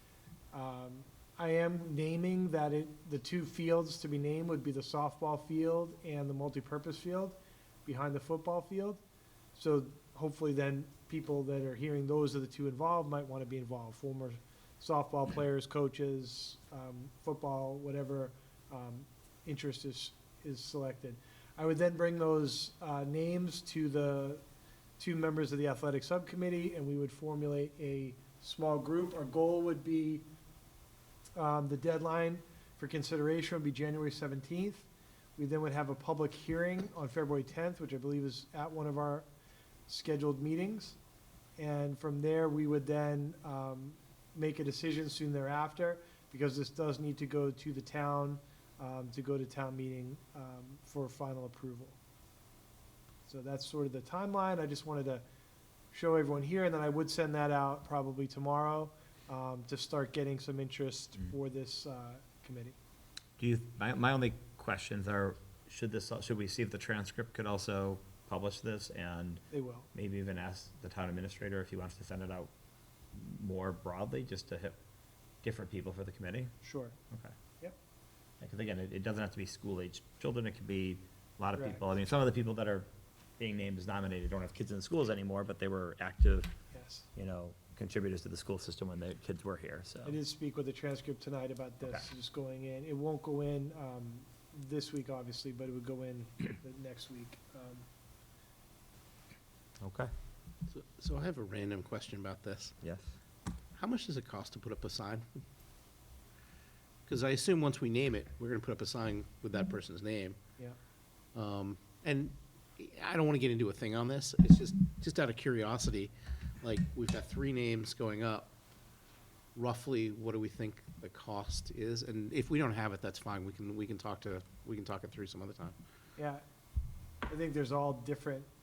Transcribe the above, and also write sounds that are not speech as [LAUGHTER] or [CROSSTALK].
Um, I am naming that it, the two fields to be named would be the softball field and the multipurpose field behind the football field. So hopefully then people that are hearing those are the two involved might want to be involved, former softball players, coaches, um, football, whatever, um, interest is, is selected. I would then bring those, uh, names to the two members of the athletic subcommittee and we would formulate a small group. Our goal would be, um, the deadline for consideration would be January seventeenth. We then would have a public hearing on February tenth, which I believe is at one of our scheduled meetings. And from there, we would then um, make a decision soon thereafter, because this does need to go to the town, um, to go to town meeting um, for final approval. So that's sort of the timeline. I just wanted to show everyone here, and then I would send that out probably tomorrow um, to start getting some interest for this uh, committee. Do you, my, my only questions are, should this, should we see if the transcript could also publish this and They will. maybe even ask the town administrator if he wants to send it out more broadly, just to hit different people for the committee? Sure. Okay. Yep. Because again, it, it doesn't have to be school-aged children, it could be a lot of Correct. people. I mean, some of the people that are being named as nominated don't have kids in the schools anymore, but they were active, Yes. you know, contributors to the school system when their kids were here, so. I did speak with the transcript tonight about this, Okay. just going in. It won't go in um, this week, obviously, but it would [CLEARS THROAT] go in the next week. Um, Okay, So- So I have a random question about this. yes. How much does it cost to put up a sign? Because I assume once we name it, we're gonna put up a sign with Mm-hmm. that person's name. Yeah. Um, and I don't want to get into a thing on this. It's just, just out of curiosity, like, we've got three names going up. Roughly, what do we think the cost is? And if we don't have it, that's fine. We can, we can talk to, we can talk it through some other time. Yeah, I think there's all different